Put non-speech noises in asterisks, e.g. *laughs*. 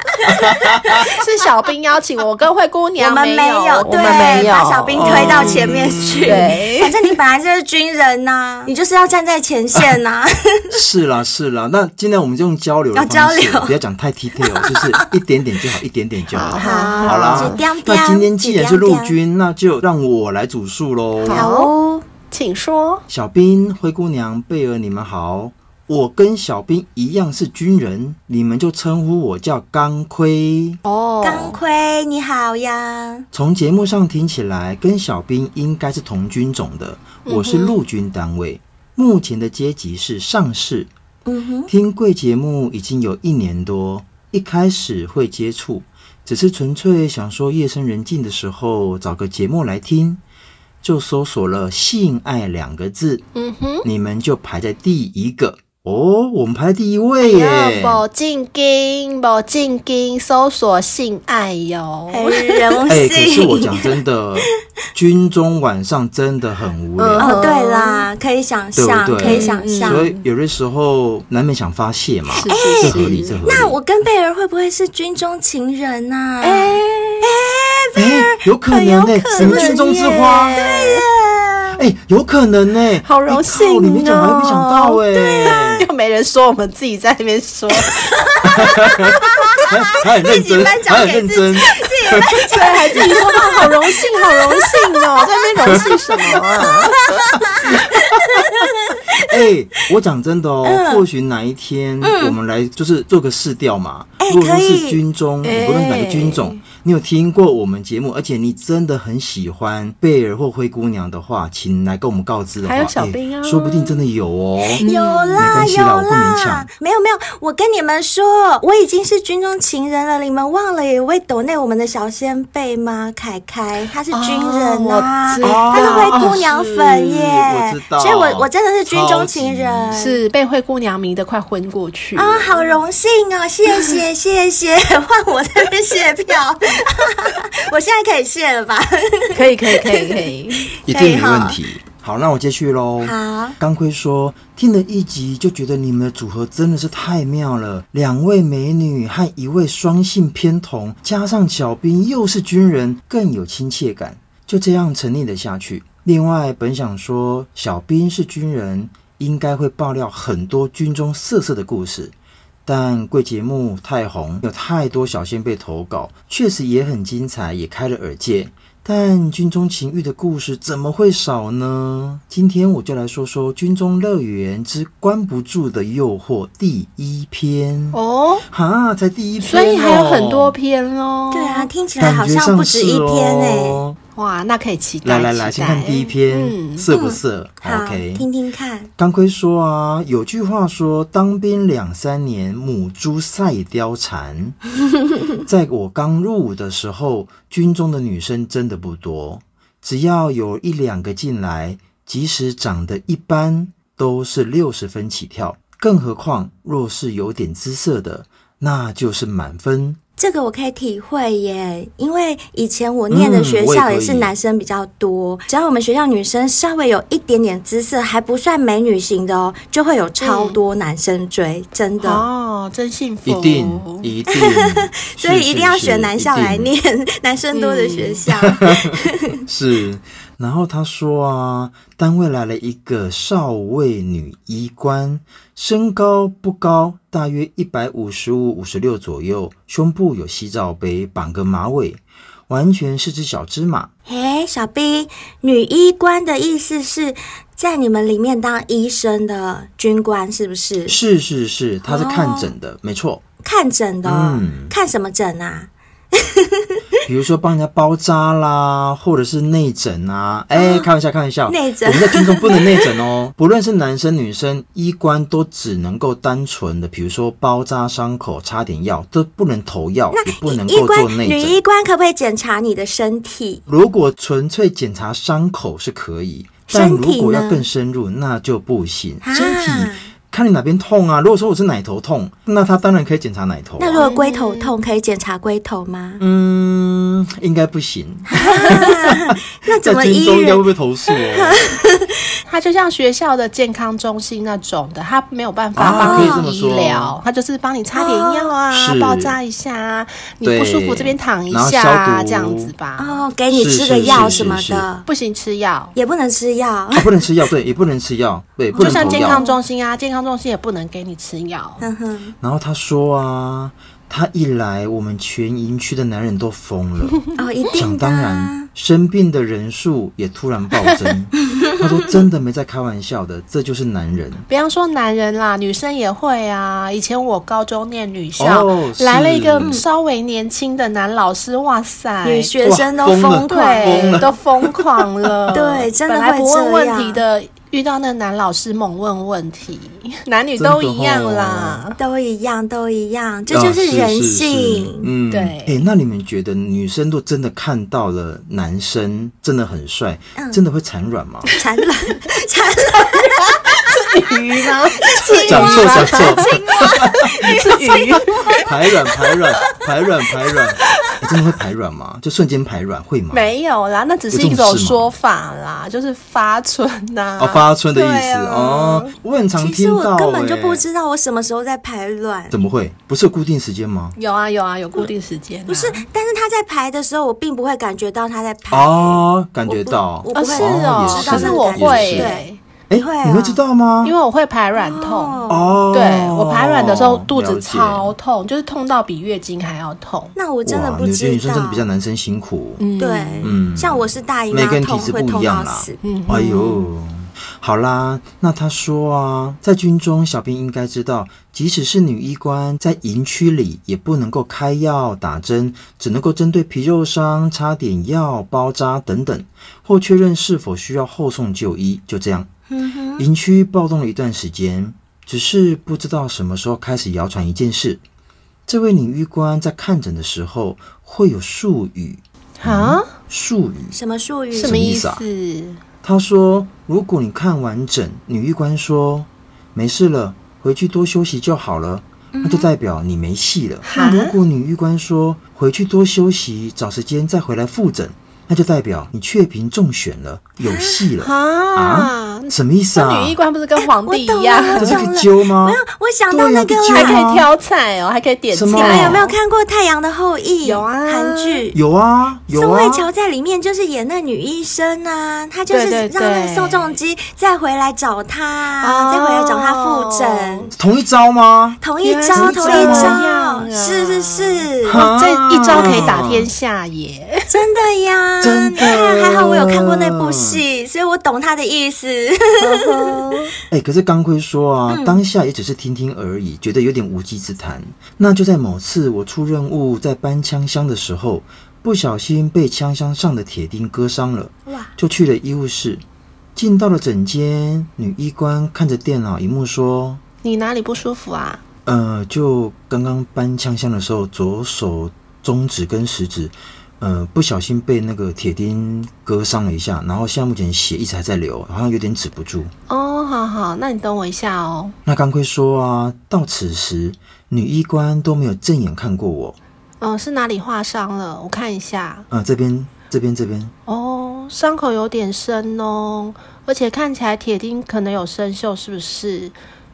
是小兵邀请我跟灰姑我娘，们没有，有，嗯我对，们没有把小兵推到前面去。对 *laughs* 反正你本来就是军人呐、你就是要站在前线 *laughs* 呐、是啦是啦，那今天我们就用交流的要交方式，流不要讲太 detail，就是一点点就好，一点点就好。好好啦几点，点那今天既然是几陆啊点点军，那就让我来主述喽。好哦，请说。小兵、灰姑娘、贝儿，你们好，我跟小兵一样是军人，你们就称呼我叫钢盔。哦，钢盔，你好呀！从节目上听起来，跟小兵应该是同军种的。我是陆军单位，目前的阶级是上士。嗯哼，听贵节目已经有一年多，一开始会接触，只是纯粹想说夜深人静的时候找个节目来听，就搜索了“性爱”两个字，嗯哼，你们就排在第一个哦，我们排在第一位耶！有无进京，无进京，搜索性爱哟。很荣幸。哎、可是我讲真的，军中晚上真的很无 *laughs* 聊。哦，对啦，可以想象，对不对可以想象。所以有的时候难免想发泄嘛，是这是合理，是，这合理。那我跟贝尔会不会是军中情人呐、啊？哎哎、有可能呢、什么军中之花？耶哎、有可能呢、好荣幸哎靠你没讲，我还没哦啊想到哎、又没人说，我们自己在那边说。他他很认自己真，颁他奖很给认自真。 *laughs* 对，还自己说哇，好荣幸，好荣 *laughs* 幸哦，在那边荣幸什么啊？ *laughs* 哎、我讲真的哦，嗯或许哪一天我们来就是做个试调嘛。哎如果说可是以军中，哎不论哪个军种，你有听过我们节目，而且你真的很喜欢贝尔或灰姑娘的话，请来跟我们告知的话，还有小兵啊哎说不定真的有 *laughs* 哦。有没啦关系有啦我不勉强啦，没有没有，我跟你们说，我已经是军中情人了，你们忘了有位抖内我们的小先辈吗？凯凯，他是军人啊，哦我知道他是灰姑娘粉耶哦是我知，道所以我我真的是军中情人，是被灰姑娘迷得快昏过去啊，好荣幸哦！谢谢 *laughs* 谢谢，换我这边谢票， *laughs* 我现在可以谢了吧？可以可以可以可以， *laughs* 一定没问题。好，那我接续喽。好，钢盔说，听了一集就觉得你们的组合真的是太妙了，两位美女和一位双性偏同，加上小兵又是军人，更有亲切感，就这样成立了下去。另外，本想说小兵是军人，应该会爆料很多军中色色的故事。但贵节目太红，有太多小先辈投稿，确实也很精彩，也开了耳界。但军中情欲的故事怎么会少呢？今天我就来说说《军中乐园之关不住的诱惑》第一篇。哦，哈，才第一篇、所以还有很多，篇哦。对啊，，听起来感好觉像上不止一篇哎、是哦哇，那可以期待来来来，期先待看第一篇，嗯色不色好？OK，听听看。钢盔说啊，有句话说，当兵两三年，母猪赛貂 *laughs* 蝉。在我刚入伍的时候，军中的女生真的不多，只要有一两个进来，即使长得一般，都是六十分起跳。更何况，若是有点姿色的，那就是满分。这个我可以体会耶，因为以前我念的嗯学校也是男生比较多，只要我们学校女生稍微有一点点姿色，还不算美女型的哦，就会有超多男生追，真的。啊哦，真幸福，一定，一定， *laughs* 所以一定要是是选男校一定嗯来念，男生多的学校。 *laughs* *laughs* 是，然后他说啊，单位来了一个少尉女医官，身高不高，大约一百五十五、五十六左右，胸部有西罩杯，绑个马尾，完全是只小芝麻。哎，小兵，女医官的意思是在你们里面当医生的军官是不是？是是是，他是看诊的，没错。看诊的哦、嗯看什么诊啊？比如说帮人家包扎啦，或者是内诊啊，哎、开玩笑，开玩笑，内诊我们在军中不能内诊哦， *laughs* 不论是男生女生，医官都只能够单纯的，比如说包扎伤口、擦点药，都不能投药，也不能医够官做，内女诊。医官可不可以检查你的身体？如果纯粹检查伤口是可以，但身体如果要呢更深入，那就不行。啊身体看你哪边痛啊，如果说我是奶头痛，那他当然可以检查奶头、那如啊。果龟头痛，可以检查龟头吗？嗯，应该不行。那啊怎在么军医中应该人会被投 *laughs* 诉哦。它就像学校的健康中心那种的，它没有办法啊帮可以这么你医说疗，它就是帮你擦点药啊是，包扎一下啊，你对不舒服这边躺一然后下消啊，毒这样子吧。哦，给你是吃是个药是什么的，是不行吃药，也不能吃药。 *laughs* 啊，不能吃药，对，也不能吃药，对，不就能像投健药嗯康。中心啊，健康中心也不能给你吃药。哼哼，然后他说啊，他一来，我们全营区的男人都 *laughs* 疯了。哦，一想定的当啊。 *laughs* 然，生病的人数也突然暴增。他说真的没在开玩笑的，这就是男人。不要说男人啦，女生也会啊。以前我高中念女校，哦是来了一个稍微年轻的男老师，哇塞，女学生都哇疯了疯狂。对都疯狂 *laughs* 了。对真的本来会不这问问样题的，遇到那男老师猛问 *laughs* 问题，男女真的都一样哦啦。都一样，都一样，这啊就是人是性。嗯，对哎、那你们觉得女生都真的看到了男生真的很帅，嗯真的会产卵 *laughs* 吗？产 *laughs* 卵，产卵，鱼吗？讲错讲错，哦 *laughs* 是鱼。排卵排卵排卵排卵、欸真的会排卵吗？就瞬间排卵会吗？没有啦，那只是有这一种种事吗说法啦，就是发春呐、哦，发春的意对思、啊哦，我很常其听实到、欸，啊我根本就不知道我什么时候在排卵。怎么会？不是有固定时间吗？有啊有啊，有固定时间、啊。不是，但是他在排的时候，我并不会感觉到他在排。哦，感觉到嗯我不啊，我是哦哦也，是可是我会也是耶，哎、会啊你会知道吗？因为我会排卵痛。哦，哦，对我排卵的时候肚子了解超痛，就是痛到比月经还要痛。那我真的哇不女知道。女生真的比较男生辛苦。嗯，对，嗯像我是大姨妈每个人痛体质会不痛一样到啦死。。嗯哎呦，好啦，那他说啊，在军中，小兵应该知道，即使是女医官，在营区里也不能够开药打针，只能够针对皮肉伤擦点药、包扎等等，或确认是否需要后送就医。就这样，营区暴动了一段时间，只是不知道什么时候开始谣传一件事。这位女医官在看诊的时候会有术语，啊，术语什么术语？什么么意意思思啊？他说：“如果你看完整，女医官说没事了，回去多休息就好了，嗯那就代表你没戏了。那如果女医官说回去多休息，找时间再回来复诊，那就代表你确评中选了，有戏了。啊，什么意思那啊女医？官不是跟皇帝一样，我这懂是了个揪吗？我想到对呀那个不还见可啦，以挑菜哦，还可以点什么你们菜有没有看过《太阳的后裔》？有啊韩剧。有啊，有宋啊慧。乔在里面就是演那女医生啊，她就是对对让那个对宋仲基再回来找她啊，哦再回来找她复诊，同一招吗？同一原招，来是同这一样招，啊是是是， *laughs* 哈这一招可以打天下耶！真的呀，真的你看还好我有看过那部戏，所以我懂她的意思。啊哎、可是钢盔说啊，当下也只是听听而已，觉得有点无稽之谈。那就在某次我出任务在搬枪箱的时候，不小心被枪箱上的铁钉割伤了，哇，就去了医务室。进到了诊间，女医官看着电脑荧幕说你哪里不舒服啊？：“呃，就刚刚搬枪箱的时候，左手中指跟食指，呃，不小心被那个铁钉割伤了一下，然后现在目前血一直还在流，好像有点止不住。”哦，好好，那你等我一下哦。那钢盔说啊，到此时女医官都没有正眼看过我。嗯，是哪里划伤了？我看一下。嗯、这边，这边，这边。哦，伤口有点深哦，而且看起来铁钉可能有生锈，是不是？